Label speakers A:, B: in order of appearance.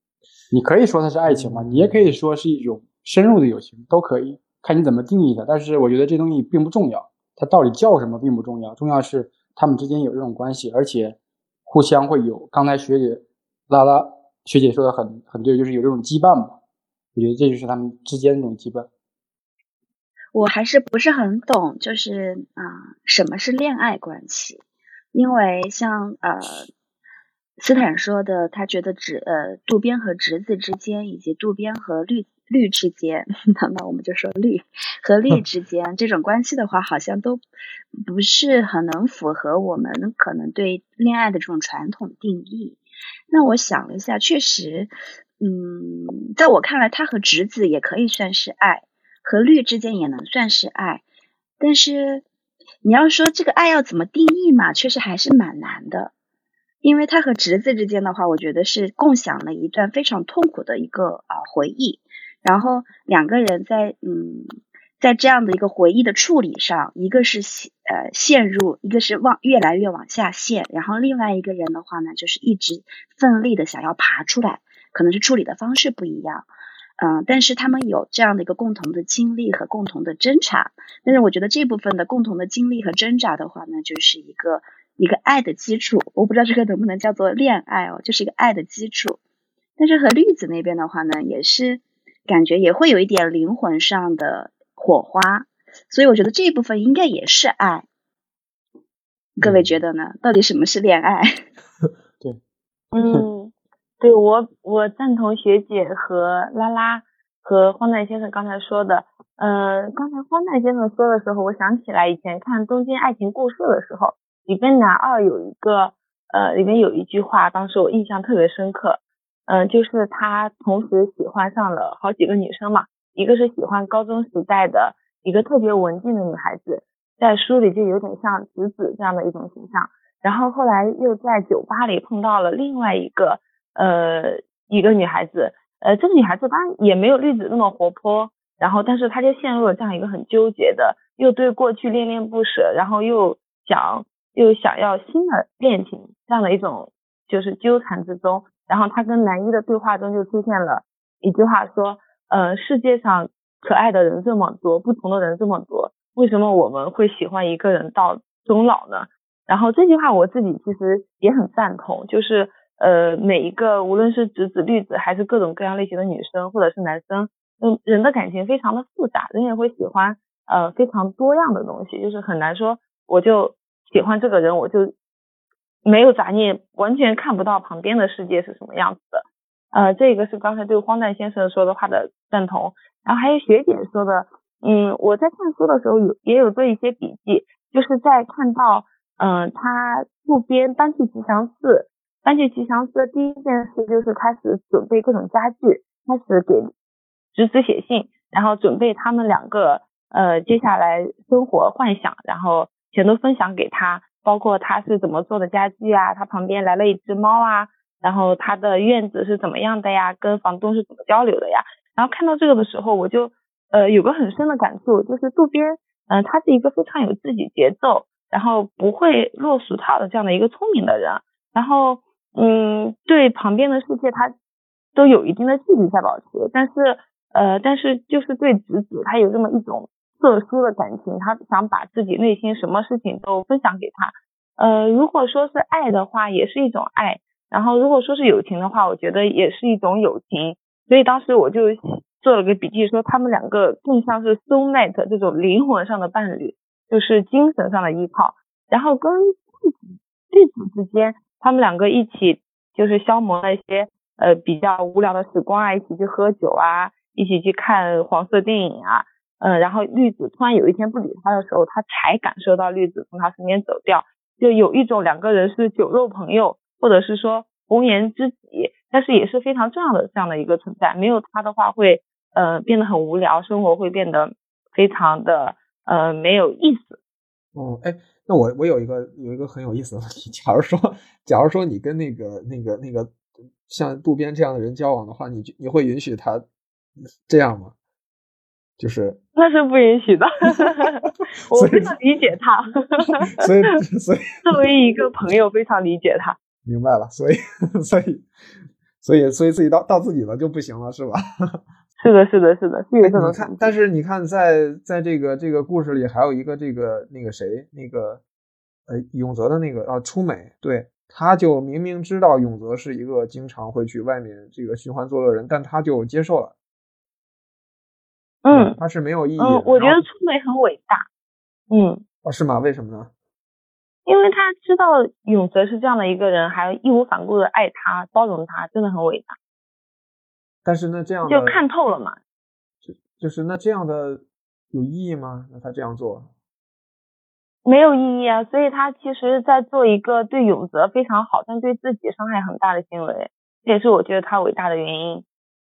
A: 你可以说它是爱情嘛，你也可以说是一种深入的友情，都可以看你怎么定义它。但是我觉得这东西并不重要，它到底叫什么并不重要，重要是他们之间有这种关系，而且互相会有。刚才学姐拉拉学姐说的很很对，就是有这种羁绊吧。我觉得这就是他们之间这种羁绊。
B: 我还是不是很懂，就是啊、什么是恋爱关系？因为像呃，斯坦说的，他觉得直呃渡边和侄子之间，以及渡边和绿绿之间，那那我们就说绿和绿之间这种关系的话，好像都不是很能符合我们可能对恋爱的这种传统定义。那我想了一下，确实，嗯，在我看来，他和侄子也可以算是爱。和绿之间也能算是爱，但是你要说这个爱要怎么定义嘛，确实还是蛮难的。因为他和侄子之间的话，我觉得是共享了一段非常痛苦的一个啊、回忆，然后两个人在嗯在这样的一个回忆的处理上，一个是陷呃陷入，一个是往越来越往下陷，然后另外一个人的话呢，就是一直奋力的想要爬出来，可能是处理的方式不一样。嗯，但是他们有这样的一个共同的经历和共同的挣扎，但是我觉得这部分的共同的经历和挣扎的话呢，就是一个一个爱的基础。我不知道这个能不能叫做恋爱哦，就是一个爱的基础。但是和绿子那边的话呢，也是感觉也会有一点灵魂上的火花，所以我觉得这一部分应该也是爱。各位觉得呢？到底什么是恋爱？
C: 对嗯，对我我赞同学姐和拉拉和荒诞先生刚才说的。呃，刚才荒诞先生说的时候，我想起来以前看《东京爱情故事》的时候，里边男二有一个呃，里面有一句话，当时我印象特别深刻。嗯、就是他同时喜欢上了好几个女生嘛，一个是喜欢高中时代的一个特别文静的女孩子，在书里就有点像子子这样的一种形象。然后后来又在酒吧里碰到了另外一个呃一个女孩子，呃这个女孩子当然也没有绿子那么活泼，然后但是她就陷入了这样一个很纠结的，又对过去恋恋不舍，然后又想又想要新的恋情这样的一种就是纠缠之中。然后她跟男一的对话中就出现了一句话说，呃世界上可爱的人这么多，不同的人这么多，为什么我们会喜欢一个人到终老呢？然后这句话我自己其实也很赞同，就是呃每一个无论是直子、绿子还是各种各样类型的女生或者是男生，嗯人的感情非常的复杂，人也会喜欢呃非常多样的东西，就是很难说我就喜欢这个人，我就没有杂念，完全看不到旁边的世界是什么样子的。呃，这个是刚才对荒诞先生说的话的赞同。然后还有学姐说的，嗯，我在看书的时候有也有做一些笔记，就是在看到，嗯，他路边搬去吉祥寺，搬去吉祥寺的第一件事就是开始准备各种家具，开始给侄子写信，然后准备他们两个呃接下来生活幻想，然后全都分享给他，包括他是怎么做的家具啊，他旁边来了一只猫啊。然后他的院子是怎么样的呀？跟房东是怎么交流的呀？然后看到这个的时候，我就呃有个很深的感触，就是渡边，嗯，他是一个非常有自己节奏，然后不会落俗套的这样的一个聪明的人。然后嗯，对旁边的世界他都有一定的距离在保持，但是呃，但是就是对侄子他有这么一种特殊的感情，他想把自己内心什么事情都分享给他。呃，如果说是爱的话，也是一种爱。然后如果说是友情的话，我觉得也是一种友情，所以当时我就做了个笔记，说他们两个更像是 soul mate 这种灵魂上的伴侣，就是精神上的依靠。然后跟弟子弟子之间，他们两个一起就是消磨那些呃比较无聊的时光啊，一起去喝酒啊，一起去看黄色电影啊，嗯，然后绿子突然有一天不理他的时候，他才感受到绿子从他身边走掉，就有一种两个人是酒肉朋友。或者是说红颜知己，但是也是非常重要的这样的一个存在。没有他的话，会呃变得很无聊，生活会变得非常的呃没有意思。
D: 哦，哎，那我我有一个有一个很有意思的问题，假如说假如说你跟那个那个那个像渡边这样的人交往的话，你你会允许他这样吗？就是
C: 那是不允许的，我非常理解他。
D: 所以 所以
C: 作为一个朋友，非常理解他。
D: 明白了，所以，所以，所以，所以自己到到自己了就不行了，是吧？
C: 是的，是的，是的，是这么
D: 看。但是你看，在在这个这个故事里，还有一个这个那个谁，那个呃永泽的那个啊初美，对，他就明明知道永泽是一个经常会去外面这个寻欢作乐人，但他就接受了。
C: 嗯，
D: 他是没有意义。
C: 嗯，我觉得初美很伟大。嗯，
D: 哦，是吗？为什么呢？
C: 因为他知道永泽是这样的一个人，还义无反顾的爱他、包容他，真的很伟大。
D: 但是那这样
C: 就看透了嘛？
D: 就就是那这样的有意义吗？那他这样做
C: 没有意义啊！所以他其实在做一个对永泽非常好，但对自己伤害很大的行为，这也是我觉得他伟大的原因。